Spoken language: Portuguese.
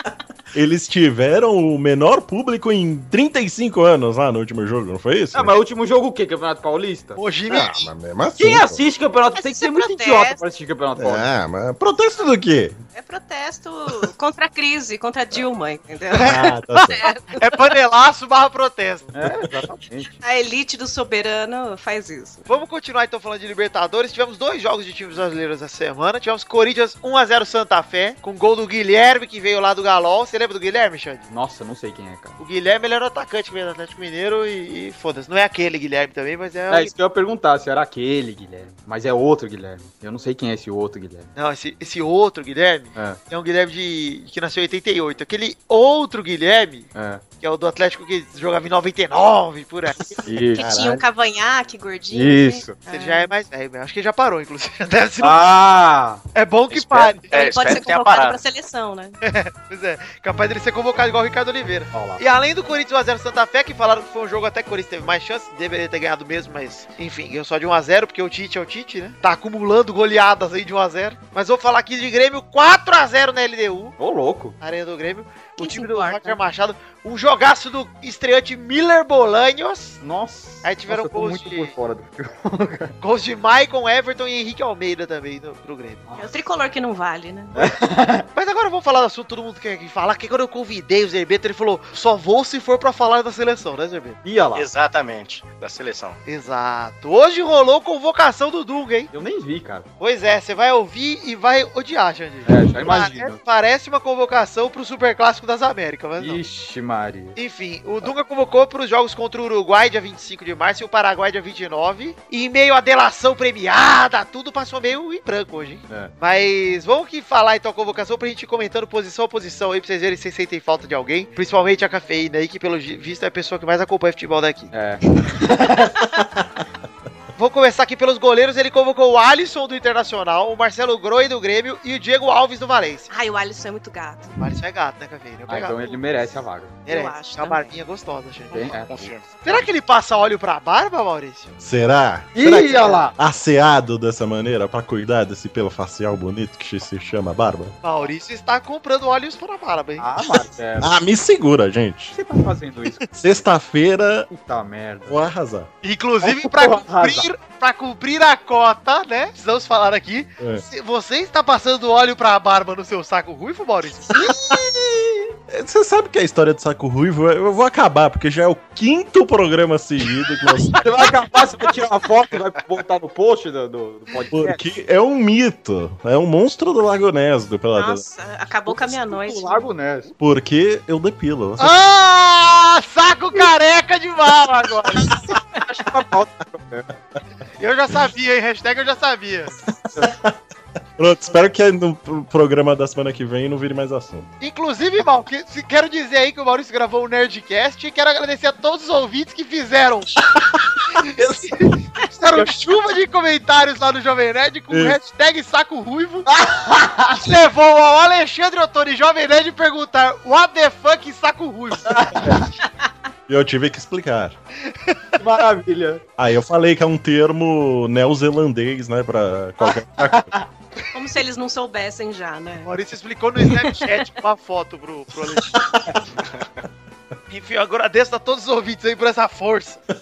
Eles tiveram o menor público em 35 anos lá no último jogo, não foi isso? né? Ah, mas o último jogo o quê? Campeonato Paulista? Hoje Ah, mas mesmo assim. Quem pô. assiste campeonato? Tem que ser muito Protesto. idiota pra assistir campeonato paulista. Ah, mas protesto do quê? É protesto contra a crise, contra a Dilma, entendeu? Ah, tá certo. É panelaço barra protesto. É, exatamente. A elite do soberano faz isso. Vamos continuar então falando de Libertadores. Tivemos dois jogos de times brasileiros essa semana. Tivemos Corinthians 1x0 Santa Fé, com gol do Guilherme, que veio lá do Galol. Você lembra do Guilherme, Xande? Nossa, não sei quem é, cara. O Guilherme ele era o atacante que veio do Atlético Mineiro e, e foda-se. Não é aquele Guilherme também, mas é. o- É isso que eu ia perguntar, se era aquele Guilherme. Mas é outro Guilherme. Eu não sei quem é esse outro Guilherme. Não, esse, esse outro Guilherme É, é um Guilherme de, que nasceu em 88. Aquele outro Guilherme, é. que é o do Atlético que jogava em 99, por aí. Que Isso. tinha um cavanhaque gordinho. né? Isso. Ele já é mais velho, mas acho que ele já parou, inclusive. Deve ser- Ah! É bom que Espero- pare. É, Ele pode espero ser que tenha convocado pra parado. seleção, né? Pois é, capaz dele ser convocado igual o Ricardo Oliveira. Olha lá. E além do Corinthians 1x0 Santa Fé, que falaram que foi um jogo até que o Corinthians teve mais chance, deveria ter ganhado mesmo, mas enfim, ganhou só de 1x0, porque o Tite é o Tite, né? Tá acumulando goleadas aí de 1x0. Mas vou falar aqui de Grêmio 4x0 na LDU, Ô, louco. na Arena do Grêmio. O Quem time se do importa? Roger Machado, um jogaço do estreante Miller Bolanhos, Nossa. Aí tiveram Nossa, eu tô gols muito de- por fora do futebol. gols de Maicon, Everton e Henrique Almeida também no, pro Grêmio. É o tricolor que não vale, né? É. Mas agora eu vou falar do assunto, todo mundo quer falar, que quando eu convidei o Zerbeto, ele falou, só vou se for pra falar da seleção, né, Zerbeto? Ia lá. Exatamente, da seleção. Exato. Hoje rolou convocação do Dunga, hein? Eu nem vi, cara. Pois é, você vai ouvir e vai odiar, Jandir. É, já imagino. Parece, parece uma convocação pro Super Clássico das Américas, mas não. Ixi, Maria. Enfim, o Dunga convocou para os jogos contra o Uruguai, dia 25 de março, e o Paraguai, dia 29. E em meio à delação premiada, tudo passou meio em branco hoje, hein? É. Mas vamos que falar então a convocação pra gente ir comentando posição a posição aí, pra vocês verem se vocês sentem falta de alguém. Principalmente a cafeína aí, que pelo gi- visto é a pessoa que mais acompanha futebol daqui. É. Vou começar aqui pelos goleiros. Ele convocou o Alisson do Internacional, o Marcelo Groi do Grêmio e o Diego Alves do Valência. Ai, o Alisson é muito gato. O Alisson é gato, né, Cafeína? Ah, então ele merece a vaga. eu merece. acho Uma também. barbinha gostosa, gente. Bem, é. Confirmo. Será que ele passa óleo pra barba, Maurício? Será? Será que é Ih, olha lá. asseado dessa maneira pra cuidar desse pelo facial bonito que se chama barba? Maurício está comprando óleos pra barba, hein? Ah, Marcelo. Ah, me segura, Por que gente. você tá fazendo isso? Sexta-feira, Puta merda. vou arrasar. Inclusive, pra cumprir, pra cumprir a cota, né? Precisamos falar aqui. É. Se Você está passando óleo pra barba no seu saco ruivo, Maurício? Você sabe que a história do saco ruivo, eu vou acabar, porque já é o quinto programa seguido que nós... Você vai acabar, você vai tirar uma foto e vai botar no post do, do, do podcast. Porque é um mito, é um monstro do Lago Ness, do Peladão. Nossa, acabou com a minha noite. Do Lago Ness. Porque eu depilo. ah! Saco careca de bala agora! Eu já sabia, hein? Hashtag eu já sabia. Pronto, espero que no pro- programa da semana que vem não vire mais assunto. Inclusive, Mal, que- se- quero dizer aí que o Maurício gravou um Nerdcast e quero agradecer a todos os ouvintes que fizeram. fizeram chuva de comentários lá no Jovem Nerd com o Isso. hashtag saco ruivo. que levou ao Alexandre Ottoni Jovem Nerd perguntar: What the fuck saco ruivo? E eu tive que explicar. Que maravilha. Aí eu falei que é um termo neozelandês, né, pra qualquer... Como se eles não soubessem já, né? O Maurício explicou no Snapchat com uma foto pro, pro Alexandre. Enfim, eu agradeço a todos os ouvintes aí por essa força.